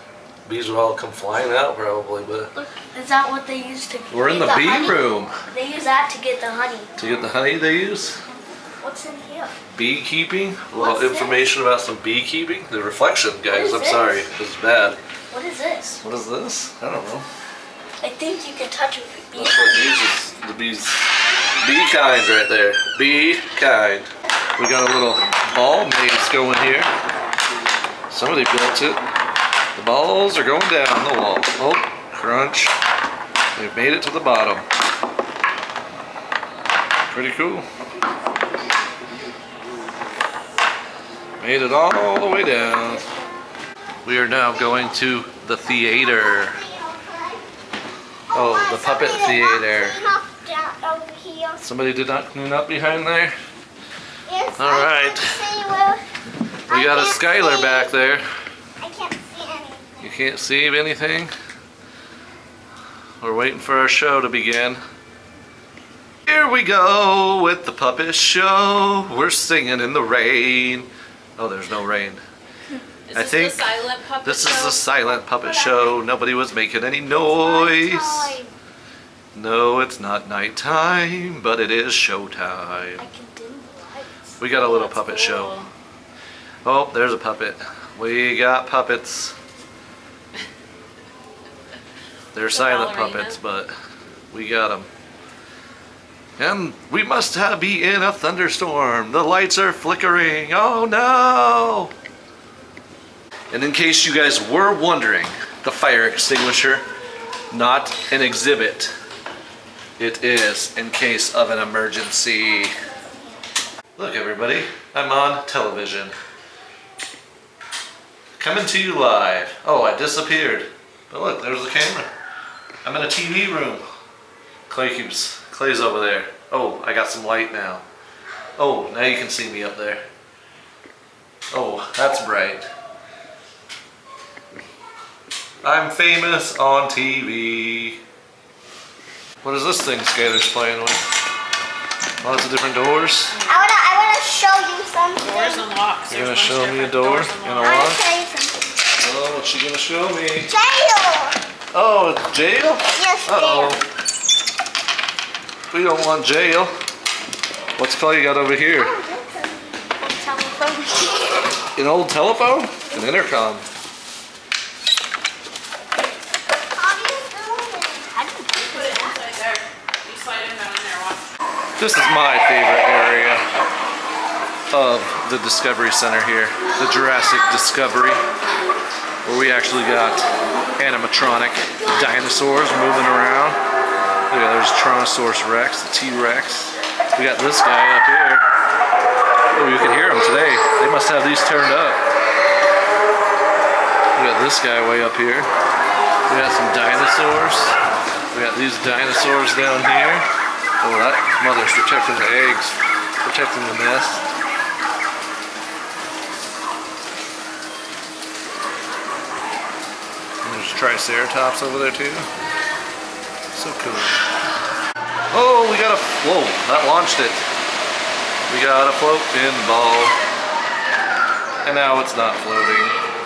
Bees will all come flying out probably, but Look, is that what they use to we're in get the bee honey? room They use that to get the honey. to get the honey they use. What's in here? Beekeeping. A little What's this? information about some beekeeping. The reflection, guys. I'm this? sorry. it's bad. What is this? What is this? I don't know. I think you can touch it with bee That's what honey. uses the bees. Be kind right there. Be kind. We got a little ball maze going here. Somebody built it. The balls are going down the wall. Oh, crunch. They've made it to the bottom. Pretty cool. Made it all the way down. We are now going to the theater. Oh, oh the puppet theater. Somebody did not clean up behind there. All right. We got a Skylar back there. I can't see anything. You can't see anything. We're waiting for our show to begin. Here we go with the puppet show. We're singing in the rain. Oh, there's no rain. Is I this think the silent puppet This show? is a silent puppet show. Nobody was making any noise. Time. No, it's not nighttime, but it is I showtime. can dim the lights. We got a little That's puppet cool. show. Oh, there's a puppet. We got puppets. They're The silent ballerina. puppets, but we got them. And we must have, be in a thunderstorm. The lights are flickering. Oh no! And in case you guys were wondering, the fire extinguisher, not an exhibit. It is in case of an emergency. Look everybody, I'm on television. Coming to you live. Oh, I disappeared. But look, there's the camera. I'm in a TV room. Clay keeps, Clay's over there. Oh, I got some light now. Oh, now you can see me up there. Oh, that's bright. I'm famous on TV. What is this thing Skylar's playing with? Oh, Lots of different doors. I wanna, I wanna show you something. Doors and locks. You're gonna show me a different door doors and a I locks. wanna lock? show you something. Oh, what's she gonna show me? Jail. Oh, it's jail? Yes, Uh-oh. We don't want jail. What's call you got over here? An old telephone? An intercom. How do you do it? How do you do Put it that? inside there. This is my favorite area of the Discovery Center here, the Jurassic Discovery, where we actually got animatronic dinosaurs moving around. Look at there's Tyrannosaurus Rex, the T-Rex. We got this guy up here. Oh, you can hear them today. They must have these turned up. We got this guy way up here. We got some dinosaurs. We got these dinosaurs down here. Oh, that mother's protecting the eggs, protecting the nest. And there's Triceratops over there too. So cool. Oh, we got a, whoa, that launched it. We got a floating ball. And now it's not floating.